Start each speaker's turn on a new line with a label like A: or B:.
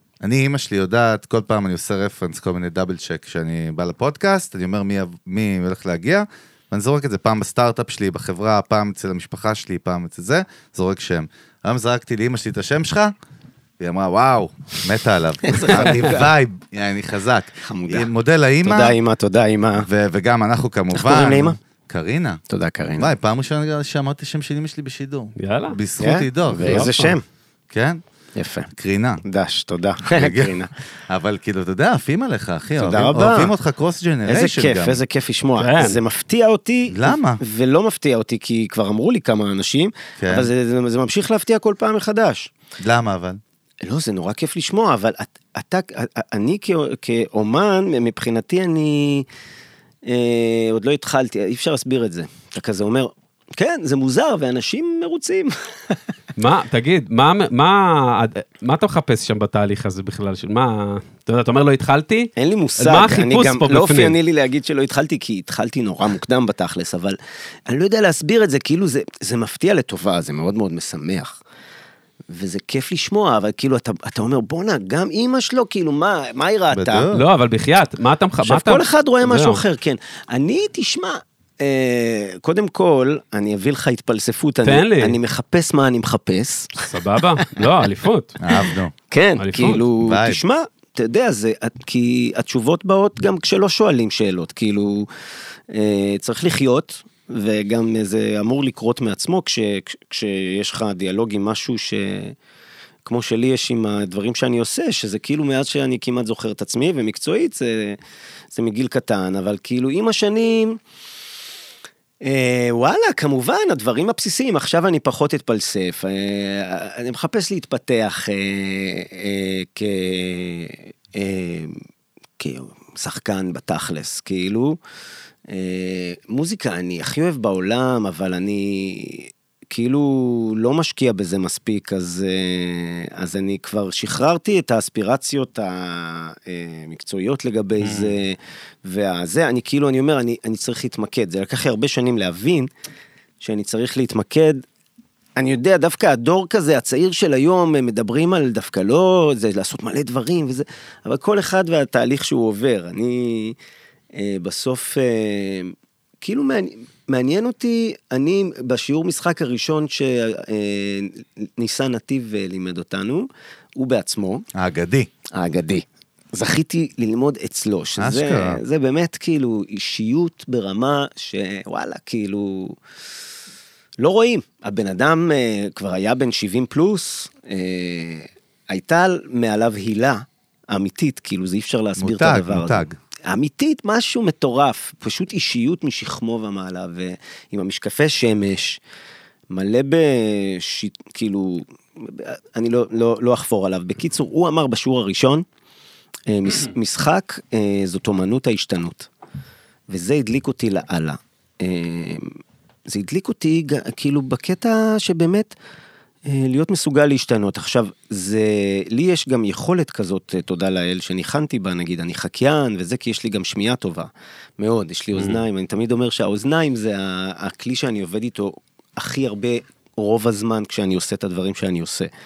A: אני, אימא שלי יודעת, כל פעם אני עושה רפרנס, כל מיני דאבל צ'ק כשאני בא לפודקאסט, אני אומר מי, יב- מי הולך להגיע, ואני זורק את זה פעם בסטארט-אפ שלי, בחברה, פעם אצל המשפחה שלי, פעם אצל זה, זורק שם. היום זרקתי לאימא שלי את השם שלך, והיא אמרה, וואו, מתה עליו. אמרתי, וייב, אני חזק.
B: חמודה.
A: היא- מודה
B: תודה
A: לאימא,
B: אימא, תודה אימא.
A: ו- וגם אנחנו כמובן.
B: קוראים לאמא?
A: קרינה.
B: תודה קרין.
A: וואי, פעם ראשונה שאמרתי שם של אימא שלי בשידור.
C: יאללה.
A: בזכות
B: כן?
A: עידו.
B: ואיזה
A: אחי.
B: שם.
A: כן,
B: יפה.
A: קרינה.
B: דש, תודה.
A: רגע.
B: קרינה.
A: כן. אבל כאילו, אתה יודע, עפים עליך, אחי.
B: כן. תודה
A: אוהבים-
B: רבה.
A: אוהבים אותך קרוס ג'נריישן גם.
B: איזה כיף, איזה כיף לשמוע.
C: כן.
B: זה מפתיע אותי.
A: למה?
B: ו- ולא מפתיע אותי, כי כבר אמרו לי כמה אנשים,
A: כן.
B: אבל זה- זה- זה ממשיך להפתיע כל פעם מחדש.
A: למה אבל?
B: לא, זה נורא כיף לשמוע, אבל את- אתה, אני כ- כאומן, מבחינתי אני אה, עוד לא התחלתי, אי אפשר להסביר את זה. אתה כזה אומר, כן, זה מוזר, ואנשים מרוצים.
C: מה, תגיד, מה- מה מה אתה מחפש שם בתהליך הזה בכלל? של מה, אתה יודע, אתה אומר לא התחלתי?
B: אין לי מושג.
C: מה
B: אני
C: החיפוש
B: גם-
C: פה
B: לא
C: בפנים?
B: אופייני לי להגיד שלא התחלתי, כי התחלתי נורא מוקדם בתכלס, אבל אני לא יודע להסביר את זה, כאילו זה, זה מפתיע לטובה, זה מאוד מאוד משמח. וזה כיף לשמוע, אבל כאילו אתה, אתה אומר, בואנה, גם אימא שלו, כאילו, מה, מה היא ראתה?
A: בטוח.
C: לא, אבל בחייאת, מה אתה מחפש?
B: עכשיו, כל אחד רואה משהו אחר, כן. אני, תשמע, אה, קודם כל, אני אביא לך התפלספות, אני-
C: תן לי.
B: אני מחפש מה אני מחפש.
C: סבבה? לא, אליפות.
A: אהבנו.
B: כן,
C: אליפות,
B: כאילו,
A: וייב.
B: תשמע, אתה יודע, זה, כי התשובות באות גם כשלא שואלים שאלות, כאילו, אה, צריך לחיות, וגם זה אמור לקרות מעצמו כש, כש- כשיש לך דיאלוג עם משהו ש... כמו שלי יש עם הדברים שאני עושה, שזה כאילו מאז שאני כמעט זוכר את עצמי, ומקצועית זה, זה מגיל קטן, אבל כאילו עם השנים, אה, וואלה, כמובן, הדברים הבסיסיים, עכשיו אני פחות אתפלסף, אה, אני מחפש להתפתח אה, אה, כ... אה, כשחקן בתכלס, כאילו. אה, מוזיקה אני הכי אוהב בעולם, אבל אני כאילו לא משקיע בזה מספיק, אז, אה, אז אני כבר שחררתי את האספירציות המקצועיות לגבי זה, והזה, אני כאילו, אני אומר, אני, אני צריך להתמקד. זה לקח לי הרבה שנים להבין שאני צריך להתמקד אני יודע, דווקא הדור כזה, הצעיר של היום, הם מדברים על דווקא לא, זה לעשות מלא דברים וזה, אבל כל אחד והתהליך שהוא עובר. אני אה, בסוף, אה, כאילו מעניין, מעניין אותי, אני בשיעור משחק הראשון שניסן נתיב אה, לימד אותנו, הוא בעצמו,
A: האגדי.
B: האגדי. זכיתי ללמוד אצלו, שזה
A: אשכרה.
B: זה באמת כאילו אישיות ברמה שוואלה, כאילו, לא רואים. הבן אדם אה, כבר היה בן 70 פלוס, אה, הייתה מעליו הילה אמיתית, כאילו זה אי אפשר להסביר את
A: מותג,
B: הדבר הזה.
A: מותג.
B: אמיתית, משהו מטורף, פשוט אישיות משכמו ומעלה, ועם המשקפי שמש, מלא בשיט, כאילו, אני לא, לא, לא אחפור עליו. בקיצור, הוא אמר בשיעור הראשון, אה, מש- משחק אה, זאת אומנות ההשתנות. וזה הדליק אותי לאללה. אה, זה הדליק אותי ג- כאילו בקטע שבאמת אה, להיות מסוגל להשתנות. עכשיו, זה, לי יש גם יכולת כזאת, אה, תודה לאל, שניחנתי בה, נגיד, אני חקיין וזה, כי יש לי גם שמיעה טובה מאוד, יש לי אוזניים, אני תמיד אומר שהאוזניים זה ה- הכלי שאני עובד איתו הכי הרבה רוב הזמן כשאני עושה את הדברים שאני עושה.